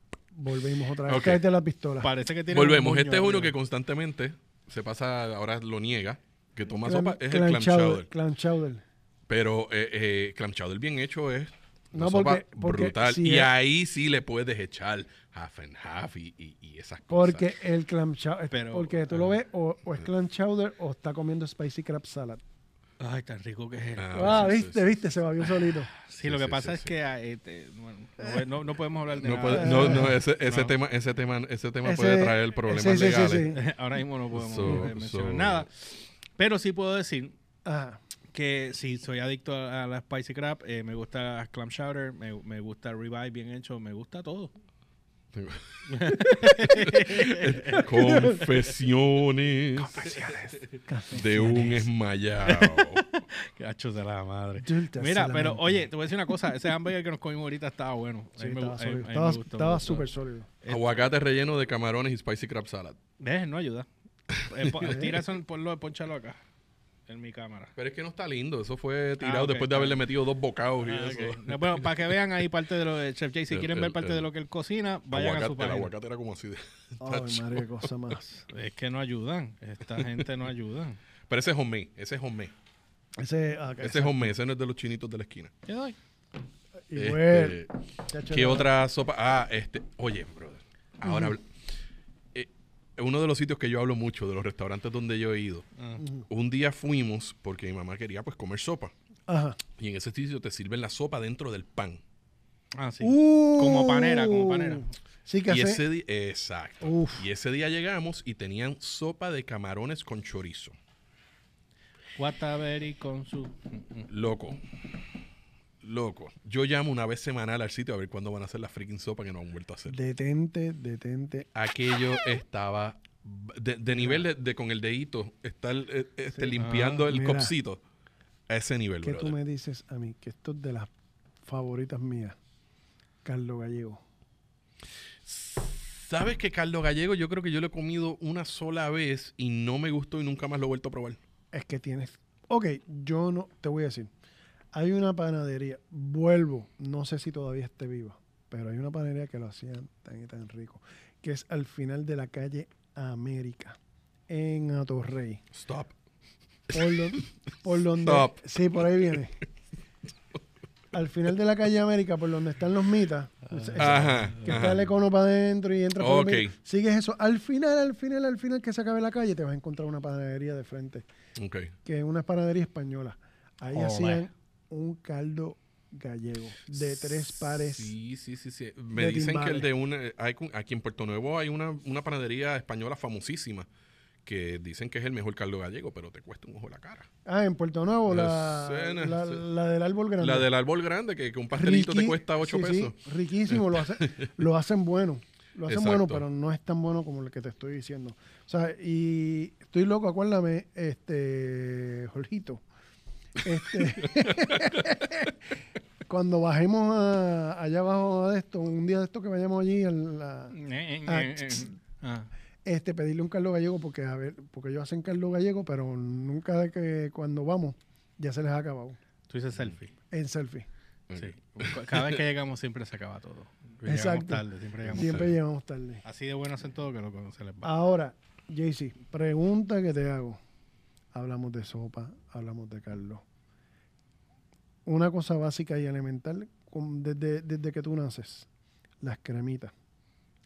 Volvimos otra vez. Ok. Cállate la pistola. Parece que tiene Ah. Volvemos, un este es moño uno que arriba. constantemente se pasa, ahora lo niega, que toma Clam- sopa, es el clam chowder. Clam chowder. Pero eh, eh, clam chowder bien hecho es una No, sopa porque- porque brutal. si y es- ahí sí le puedes echar half and half y, y- y esas cosas. Porque el clam chowder. Pero- porque tú lo ves o, o es clam chowder o está comiendo spicy crab salad. Ay, tan rico que es. él. Ah, sí, sí, viste, sí. viste, se babió solito. Sí, lo sí, que sí, pasa sí, es sí. que ah, este, bueno, no, no- no podemos hablar de No, nada. puede- no, no, ese, ese No. tema, ese tema, ese tema Ah. Ese- puede traer problemas sí, sí, sí, legales. sí. Ahora mismo no podemos So- eh, mencionar so- nada. Pero sí puedo decir Ajá. que sí, soy adicto a, a la Spicy Crab. eh, me gusta Clam Chowder, me, me gusta Revive bien hecho, me gusta todo. ¿eh? Confesiones de un esmayado. Cacho de la madre. Dulce Mira, solamente. pero oye, te voy a decir una cosa. Ese hamburger que nos comimos ahorita estaba bueno. A Sí, mí me gu- a estaba mí- a mí sólido. me Estaba- gustó, me Estaba gustó. súper sólido. Aguacate relleno de camarones y spicy crab salad. Eh, no ayuda. Eh, po- tira eso, ponlo, ponchalo acá. En mi cámara. Pero es que no está lindo, eso fue tirado Ah, ok, después está de haberle bien. metido dos bocados y Ah, eso. ok. No, Bueno, para que vean ahí parte de lo de Chef Jay, si El- quieren el- ver parte el- de lo que él cocina, vayan a su Aguacate, el página. aguacate era como así de... Ay, madre, qué cosa más. Es que no ayudan, esta gente no ayuda. Pero ese es homemade, ese es homemade. Ese, ah, Ese es homemade, ese no es de los chinitos de la esquina. Te doy. y Este, bueno, chacho, ¿Qué no. otra sopa? Ah, este. Oye, brother. Ahora, habl- eh, uno de los sitios que yo hablo mucho, de los restaurantes donde yo he ido. Ah. Un día fuimos porque mi mamá quería pues comer sopa. Ajá. Y en ese sitio te sirven la sopa dentro del pan. Ah, sí. Uh. Como panera, como panera. Sí, que Y hace- ese día, exacto. Uf. Y ese día llegamos y tenían sopa de camarones con chorizo. eh, Guataveri con su. Loco. Loco, yo llamo una vez semanal al sitio a ver cuándo van a hacer la freaking sopa que no han vuelto a hacer. Detente, detente. Aquello estaba de, de nivel de, de con el dedito, estar eh, este, Sí. limpiando Ah, el mira. copsito. A ese nivel, ¿Qué tú brother. me dices a mí? Que esto es de las favoritas mías. Carlos Gallego. ¿Sabes que Carlos Gallego yo creo que yo lo he comido una sola vez y no me gustó y nunca más lo he vuelto a probar? Es que tienes. Ok, yo no. Te voy a decir. Hay una panadería. Vuelvo. No sé si todavía esté viva. Pero hay una panadería que lo hacían tan y tan rico. Que es al final de la calle América. En Atorrey. Stop. Por, don- por donde. Stop. Sí, por ahí viene. Al final de la calle América, por donde están los mitas. es- es- Ah. Ajá. que ajá. está el econo para adentro y entra por Ok. el medio. Sigues eso. Al final, al final, al final que se acabe la calle, te vas a encontrar una panadería de frente, Ok. que es una panadería española. Ahí Olé. hacían un caldo gallego de tres pares. Sí, sí, sí, sí. Me de dicen que timbales. el de una. hay cu- aquí en Puerto Nuevo hay una, una panadería española famosísima que dicen que es el mejor caldo gallego, pero te cuesta un ojo la cara. Ah, en Puerto Nuevo, la, La cena, la- sí. la del árbol grande. La del árbol grande, que, que un pastelito te Riqui- cuesta 8 sí, sí, pesos. riquísimo, lo, hace- lo hacen bueno. Lo hacen bueno, Exacto. pero no es tan bueno como el que te estoy diciendo. O sea, y estoy loco, acuérdame, este, Jorgito. Este, cuando bajemos a- allá abajo de esto, un día de esto que vayamos allí, a la- Eh, eh, Ah, eh, eh. Ah. este, pedirle un caldo gallego, porque a ver, porque ellos hacen caldo gallego, pero nunca de que cuando vamos ya se les ha acabado Tú dices selfie. en selfie. Sí. Cada vez que llegamos siempre se acaba todo. Llegamos Exacto. tarde, siempre llegamos Siempre Ah. tarde. llegamos tarde. Así de bueno hacen todo que lo se les va. Ahora, JC, pregunta que te hago. Hablamos de sopa, hablamos de Carlos. Una cosa básica y elemental con- desde, desde que tú naces, las cremitas.